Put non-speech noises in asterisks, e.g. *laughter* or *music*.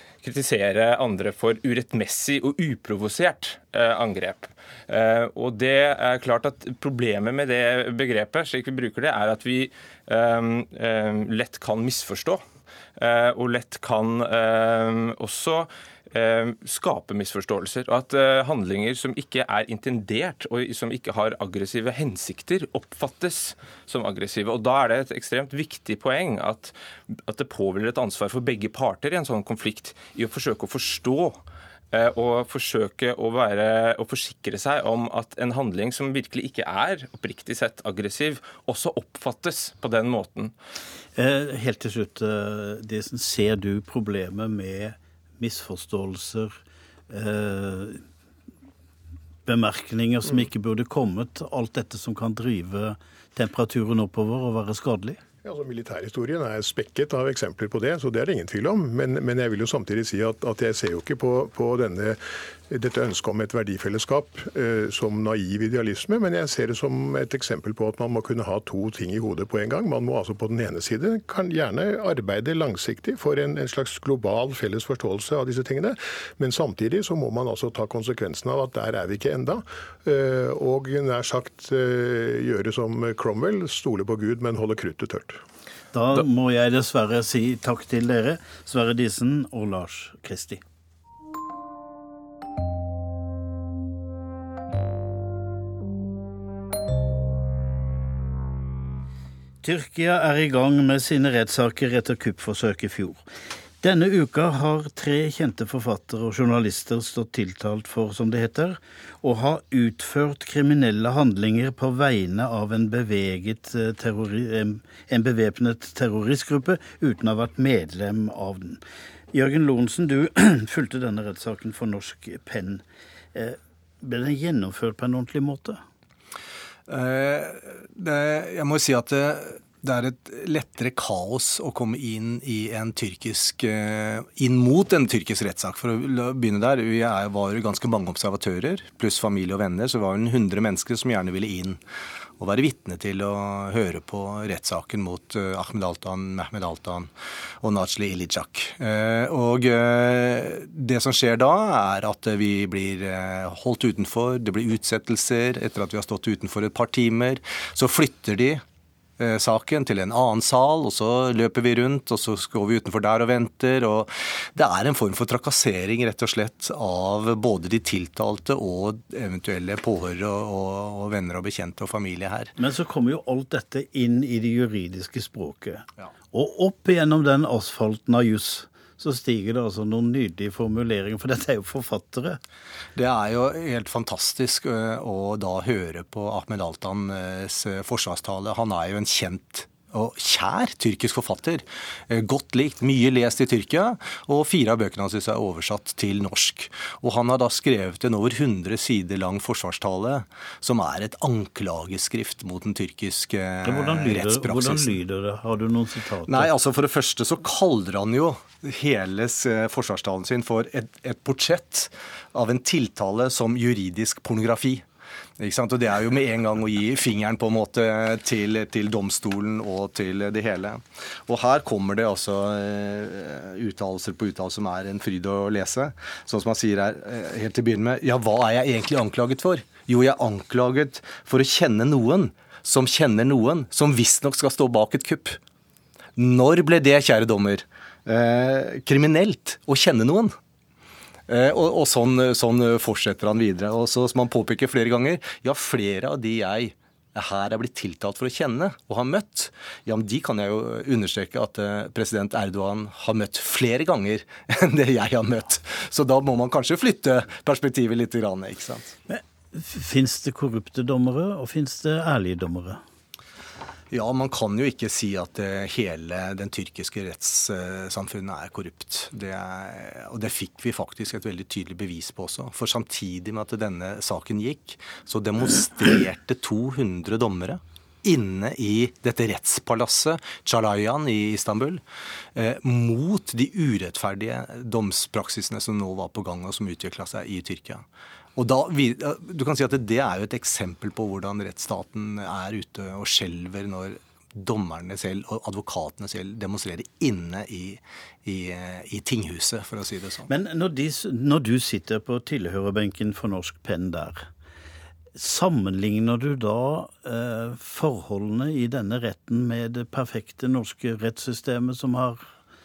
kritisere andre for urettmessig og uprovosert eh, angrep. Eh, og det er klart at Problemet med det begrepet slik vi bruker det, er at vi eh, lett kan misforstå. og lett kan også Eh, skape misforståelser. Og at eh, handlinger som ikke er intendert og som ikke har aggressive hensikter, oppfattes som aggressive. Og Da er det et ekstremt viktig poeng at, at det påhviler et ansvar for begge parter i en sånn konflikt i å forsøke å forstå eh, og forsøke å, være, å forsikre seg om at en handling som virkelig ikke er oppriktig sett aggressiv, også oppfattes på den måten. Helt til slutt, Disen, ser du problemet med misforståelser, eh, bemerkninger som ikke burde kommet. Alt dette som kan drive temperaturen oppover og være skadelig? Altså Militærhistorien er spekket av eksempler på det, så det er det ingen tvil om. Men, men jeg vil jo samtidig si at, at jeg ser jo ikke på, på denne, dette ønsket om et verdifellesskap eh, som naiv idealisme, men jeg ser det som et eksempel på at man må kunne ha to ting i hodet på en gang. Man må altså på den ene side kan gjerne arbeide langsiktig for en, en slags global felles forståelse av disse tingene, men samtidig så må man altså ta konsekvensen av at der er vi ikke enda, eh, og nær sagt eh, gjøre som Cromwell, stole på Gud, men holde kruttet tørt. Da må jeg dessverre si takk til dere, Sverre Disen og Lars Kristi. Tyrkia er i gang med sine rettssaker etter kuppforsøket i fjor. Denne uka har tre kjente forfattere og journalister stått tiltalt for, som det heter, å ha utført kriminelle handlinger på vegne av en, beveget terrori en bevæpnet terroristgruppe uten å ha vært medlem av den. Jørgen Lorentzen, du *clears throat* fulgte denne rettssaken for Norsk Penn. Eh, ble den gjennomført på en ordentlig måte? Eh, det, jeg må si at det, det er et lettere kaos å komme inn i en tyrkisk eh, inn mot en tyrkisk rettssak. For å begynne der, Vi var ganske mange observatører, pluss familie og venner, så var det 100 mennesker som gjerne ville inn og være vitne til å høre på rettssaken mot eh, Ahmed Altan, Mehmed Altan og Najli Ilijak. Eh, og det som skjer da, er at vi blir holdt utenfor, det blir utsettelser etter at vi har stått utenfor et par timer. Så flytter de saken til en annen sal, og så løper vi rundt, og så går vi utenfor der og venter. og Det er en form for trakassering rett og slett av både de tiltalte og eventuelle påhørere og, og, venner og bekjente og familie her. Men så kommer jo alt dette inn i det juridiske språket. Ja. Og opp gjennom den asfalten av juss så stiger det altså noen nydelige formuleringer, for dette er jo forfattere. Det er jo helt fantastisk å da høre på Ahmed Altans forsvarstale. Han er jo en kjent og kjær tyrkisk forfatter. Eh, godt likt, mye lest i Tyrkia, og fire av bøkene hans er oversatt til norsk. Og han har da skrevet en over 100 sider lang forsvarstale, som er et anklageskrift mot den tyrkiske hvordan lyder, rettspraksisen. Hvordan lyder det? Har du noen sitater? Nei, altså For det første så kaller han jo hele eh, forsvarstalen sin for et, et portrett av en tiltale som juridisk pornografi. Og Det er jo med en gang å gi fingeren på en måte til, til domstolen og til det hele. Og her kommer det altså uh, uttalelser på uttalelser som er en fryd å lese. Sånn som han sier her uh, helt til å begynne med Ja, hva er jeg egentlig anklaget for? Jo, jeg er anklaget for å kjenne noen som kjenner noen som visstnok skal stå bak et kupp. Når ble det, kjære dommer, uh, kriminelt å kjenne noen? Eh, og, og sånn, sånn, fortsetter han videre. Og så, som han påpeker flere ganger, ja, flere av de jeg her er blitt tiltalt for å kjenne og har møtt, ja, men de kan jeg jo understreke at eh, president Erdogan har møtt flere ganger *laughs* enn det jeg har møtt. Så da må man kanskje flytte perspektivet litt. Ikke sant? Fins det korrupte dommere, og fins det ærlige dommere? Ja, man kan jo ikke si at eh, hele den tyrkiske rettssamfunnet er korrupt. Det er, og det fikk vi faktisk et veldig tydelig bevis på også. For samtidig med at denne saken gikk, så demonstrerte 200 dommere inne i dette rettspalasset, Chalayan i Istanbul, eh, mot de urettferdige domspraksisene som nå var på gang, og som utvikla seg i Tyrkia. Og da, du kan si at Det er jo et eksempel på hvordan rettsstaten er ute og skjelver når dommerne selv og advokatene selv demonstrerer inne i, i, i tinghuset, for å si det sånn. Men når, de, når du sitter på tilhørerbenken for Norsk Penn der, sammenligner du da eh, forholdene i denne retten med det perfekte norske rettssystemet som har